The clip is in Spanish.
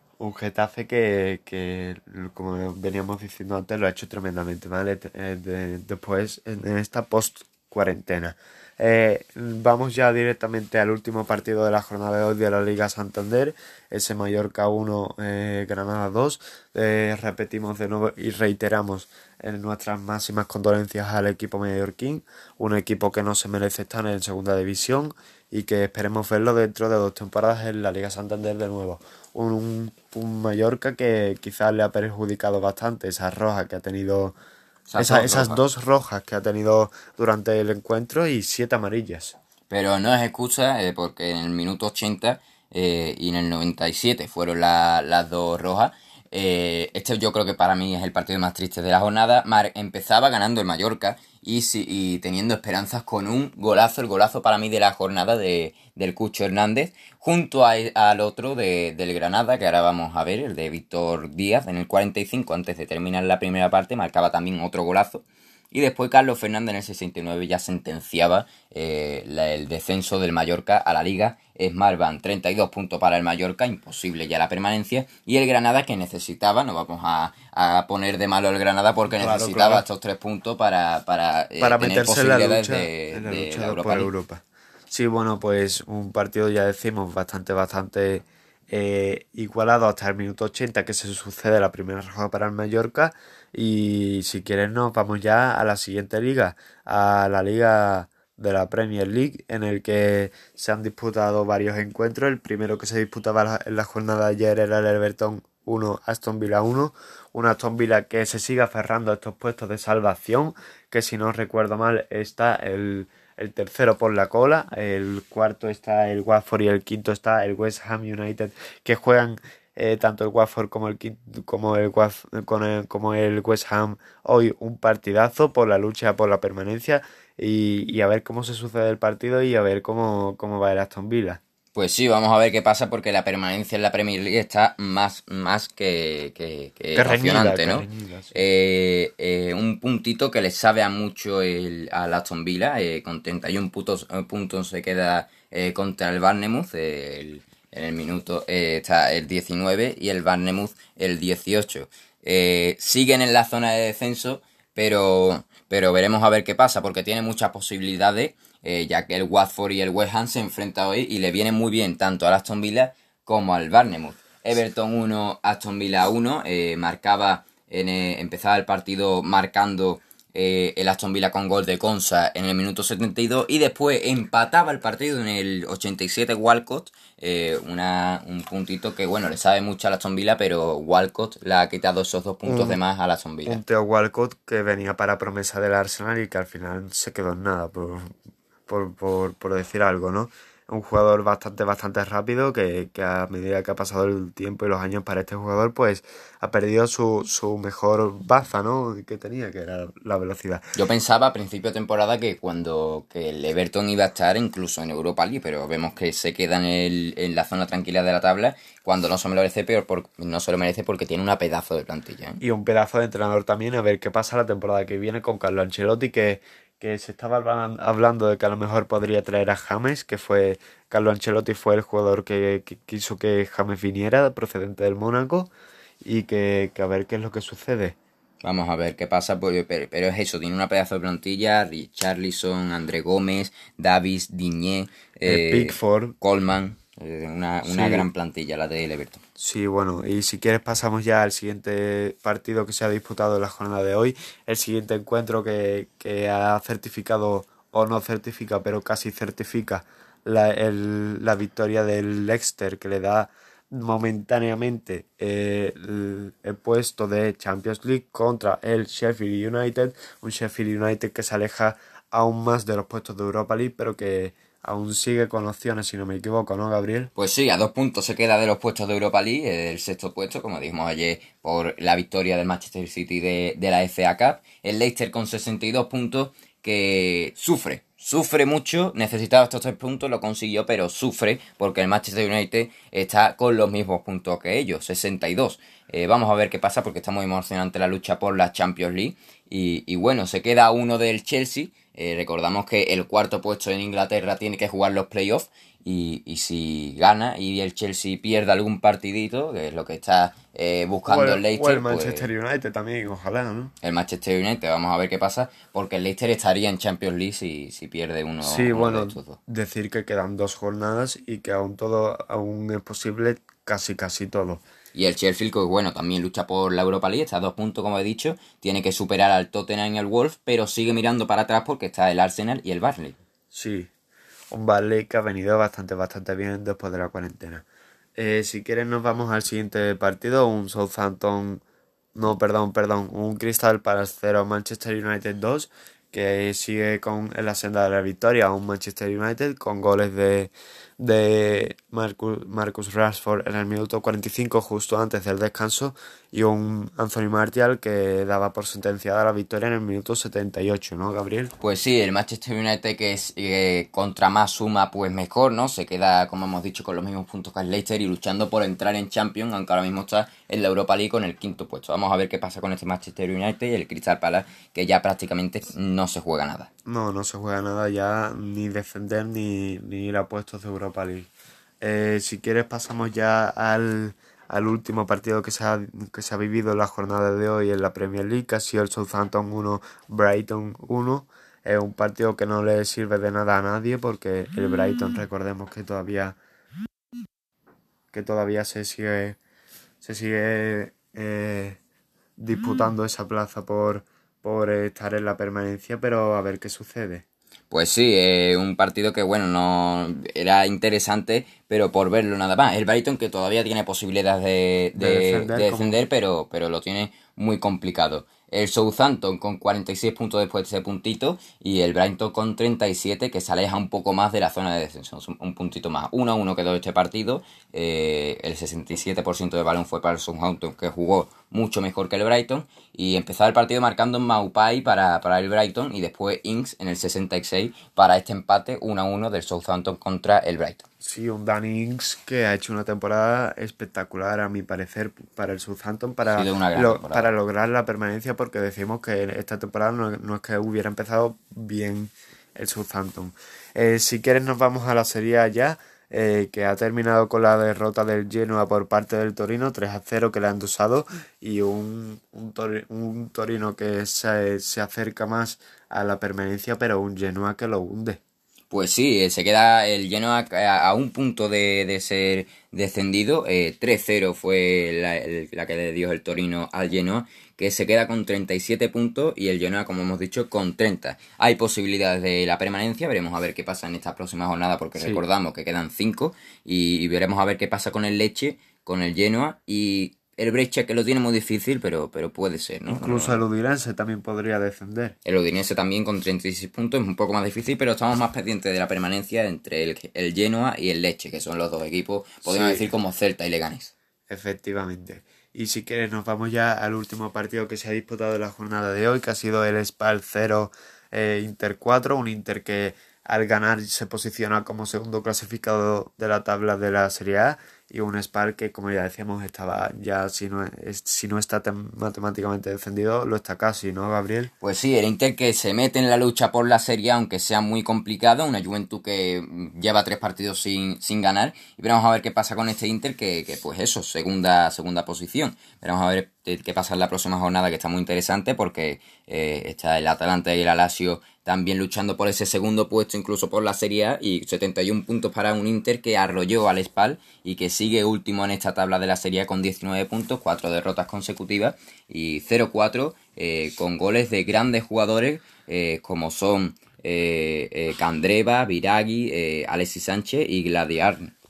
Un Getafe que, que, como veníamos diciendo antes, lo ha hecho tremendamente mal eh, después en esta post-cuarentena. Eh, vamos ya directamente al último partido de la jornada de hoy de la Liga Santander, ese Mallorca 1, eh, Granada 2. Eh, repetimos de nuevo y reiteramos en nuestras máximas condolencias al equipo mallorquín, un equipo que no se merece estar en segunda división y que esperemos verlo dentro de dos temporadas en la Liga Santander de nuevo. Un, un Mallorca que quizás le ha perjudicado bastante esa roja que ha tenido esas dos rojas que ha tenido durante el encuentro y siete amarillas. Pero no es excusa eh, porque en el minuto 80 eh, y en el 97 fueron las dos rojas. Eh, este yo creo que para mí es el partido más triste de la jornada. Mar empezaba ganando el Mallorca y, teniendo esperanzas con un golazo, el golazo para mí de la jornada de, del Cucho Hernández, junto al otro de, del Granada, que ahora vamos a ver, el de Víctor Díaz, en el 45, antes de terminar la primera parte, marcaba también otro golazo. Y después Carlos Fernández en el 69 ya sentenciaba eh, el descenso del Mallorca a la liga. Es Marvan, 32 puntos para el Mallorca, imposible ya la permanencia. Y el Granada que necesitaba, no vamos a, poner de malo el Granada porque necesitaba estos tres puntos para, para, eh, para meterse en la lucha, de, Europa, Europa. Sí, bueno, pues un partido ya decimos bastante, bastante eh, igualado hasta el minuto 80 que se sucede la primera roja para el Mallorca y si quieres nos vamos ya a la siguiente liga, a la liga de la Premier League en el que se han disputado varios encuentros. El primero que se disputaba en la jornada ayer era el Everton 1, Aston Villa 1. Un Aston Villa que se sigue aferrando a estos puestos de salvación, que si no recuerdo mal está el el tercero por la cola, el cuarto está el Watford y el quinto está el West Ham United, que juegan eh, tanto el Watford como el, como el, como el West Ham hoy un partidazo por la lucha por la permanencia y, y a ver cómo se sucede el partido y a ver cómo, cómo va el Aston Villa. Pues sí, vamos a ver qué pasa porque la permanencia en la Premier League está más, más que, que, que emocionante, ¿no? Eh, eh, un puntito que le sabe a mucho el, al Aston Villa, eh, con 31 puntos, puntos se queda contra el Barnemouth, en el minuto está el 19 y el Barnemouth el 18. siguen en la zona de descenso, pero, pero veremos a ver qué pasa porque tiene muchas posibilidades eh, ya que el Watford y el West Ham se enfrentan hoy y le viene muy bien tanto al Aston Villa como al Barnemouth. Everton 1, Aston Villa 1, eh, marcaba, en, eh, empezaba el partido marcando el Aston Villa con gol de Consa en el minuto 72 y después empataba el partido en el 87 Walcott, una, un puntito que bueno, le sabe mucho al Aston Villa, pero Walcott le ha quitado esos dos puntos de más al Aston Villa. Un Teo Walcott que venía para promesa del Arsenal y que al final se quedó en nada por, por, por, por decir algo, ¿no? Un jugador bastante, bastante rápido que, que, a medida que ha pasado el tiempo y los años para este jugador, pues ha perdido su, su mejor baza, ¿no? Que tenía, que era la velocidad. Yo pensaba a principio de temporada que cuando que el Everton iba a estar incluso en Europa League, pero vemos que se queda en, el, en la zona tranquila de la tabla cuando no se lo merece, peor por, no se lo merece porque tiene una pedazo de plantilla. ¿eh? Y un pedazo de entrenador también, a ver qué pasa la temporada que viene con Carlo Ancelotti, que que se estaba hablando de que a lo mejor podría traer a James, que fue Carlo Ancelotti fue el jugador que, quiso que James viniera, procedente del Mónaco, y que, a ver qué es lo que sucede. Vamos a ver qué pasa, pues, pero, es eso, tiene una pedazo de plantilla, Richarlison, André Gómez, Davis, Diñé, eh, Pickford, Coleman. Eh, una, una gran plantilla la de Everton. Sí, bueno, y si quieres pasamos ya al siguiente partido que se ha disputado en la jornada de hoy, el siguiente encuentro que, que ha certificado, o no certifica, pero casi certifica la, el, la victoria del Leicester, que le da momentáneamente eh, el, el, puesto de Champions League contra el Sheffield United, un Sheffield United que se aleja aún más de los puestos de Europa League, pero que aún sigue con opciones, si no me equivoco, ¿no, Gabriel? Pues sí, a dos puntos se queda de los puestos de Europa League, el sexto puesto, como dijimos ayer, por la victoria del Manchester City de, la FA Cup. El Leicester con 62 puntos que sufre, sufre mucho, necesitaba estos tres puntos, lo consiguió, pero sufre porque el Manchester United está con los mismos puntos que ellos, 62. Eh, vamos a ver qué pasa porque está muy emocionante la lucha por la Champions League. Y, y bueno, se queda uno del Chelsea eh, recordamos que el cuarto puesto en Inglaterra tiene que jugar los playoffs y, y, si gana y el Chelsea pierde algún partidito, que es lo que está eh, buscando el, Leicester. O el pues Manchester United también, ojalá, ¿no? El Manchester United, vamos a ver qué pasa, porque el Leicester estaría en Champions League si, si pierde uno. Sí, bueno, decir que quedan dos jornadas y que aún todo, aún es posible casi casi todo. Y el Sheffield, que bueno, también lucha por la Europa League, está a dos puntos, como he dicho, tiene que superar al Tottenham y al Wolf, pero sigue mirando para atrás porque está el Arsenal y el Barley. Sí, un Barley que ha venido bastante, bastante bien después de la cuarentena. Eh, si quieres nos vamos al siguiente partido, un Southampton, no, perdón, perdón, un Crystal Palace 0, Manchester United 2, que sigue con en la senda de la victoria, un Manchester United con goles de de Marcus, Marcus Rashford en el minuto 45 justo antes del descanso y un Anthony Martial que daba por sentenciada la victoria en el minuto 78, ¿no, Gabriel? Pues sí, el Manchester United que es eh, contra más suma, pues mejor, ¿no? Se queda, como hemos dicho, con los mismos puntos que el Leicester y luchando por entrar en Champions, aunque ahora mismo está en la Europa League con el quinto puesto. Vamos a ver qué pasa con este Manchester United y el Crystal Palace, que ya prácticamente no se juega nada. No, no se juega nada ya, ni defender ni, ni ir a puestos de Europa Eh, si quieres pasamos ya al al último partido que se, ha, que se ha vivido en la jornada de hoy en la Premier League, que ha sido el Southampton 1, Brighton 1. Es un partido que no le sirve de nada a nadie porque el Brighton, recordemos que todavía que todavía se sigue se sigue eh, disputando esa plaza por, por estar en la permanencia, pero a ver qué sucede. Pues sí, eh, un partido que bueno, no era interesante, pero por verlo nada más. El Brighton que todavía tiene posibilidades de, defender, pero, pero lo tiene muy complicado. El Southampton con 46 puntos después de ese puntito y el Brighton con 37 que se aleja un poco más de la zona de descenso, un puntito más. 1 a 1 quedó este partido, eh, el 67% de balón fue para el Southampton que jugó mucho mejor que el Brighton y empezó el partido marcando Maupai para, para el Brighton y después Inks en el 66 para este empate 1 a 1 del Southampton contra el Brighton. Sí, un Danny Inks que ha hecho una temporada espectacular a mi parecer para el Southampton para, para lograr la permanencia porque decimos que esta temporada no, es que hubiera empezado bien el Southampton. Eh, si quieres nos vamos a la serie ya. Eh, que ha terminado con la derrota del Genoa por parte del Torino, 3 a 0 que le han dosado, y un, un, Torino que se, se, acerca más a la permanencia, pero un Genoa que lo hunde. Pues sí, eh, se queda el Genoa a, un punto de, de ser descendido. 3-0 eh, fue la, que le dio el Torino al Genoa, que se queda con 37 puntos y el Genoa, como hemos dicho, con 30. Hay posibilidades de la permanencia, veremos a ver qué pasa en esta próxima jornada, porque recordamos que quedan 5 y, y veremos a ver qué pasa con el Leche, con el Genoa y el Brescia que lo tiene muy difícil, pero, pero puede ser, ¿no? Incluso el Udinese también podría defender. El Udinese también con 36 puntos es un poco más difícil, pero estamos más pendientes de la permanencia entre el, el Genoa y el Leche, que son los dos equipos, podemos decir como Celta y Leganes. Efectivamente. Y si quieres nos vamos ya al último partido que se ha disputado en la jornada de hoy, que ha sido el Spal 0 eh, Inter 4, un Inter que al ganar se posiciona como segundo clasificado de la tabla de la Serie A y un Spal que, como ya decíamos, estaba ya, si no, si no está matemáticamente defendido, lo está casi, ¿no, Gabriel? Pues sí, el Inter que se mete en la lucha por la Serie aunque sea muy complicado, una Juventud que lleva tres partidos sin, sin ganar, y veremos a ver qué pasa con este Inter, que, que pues eso, segunda, segunda posición. Veremos a ver qué pasa en la próxima jornada, que está muy interesante, porque eh, está el Atalanta y el Alacio también luchando por ese segundo puesto, incluso por la Serie A, y 71 puntos para un Inter que arrolló al Spal y que sigue último en esta tabla de la Serie A con 19 puntos, 4 derrotas consecutivas y 0-4 eh, con goles de grandes jugadores eh, como son eh, Candreva, Viragui, Alexis Sánchez y Gladiarne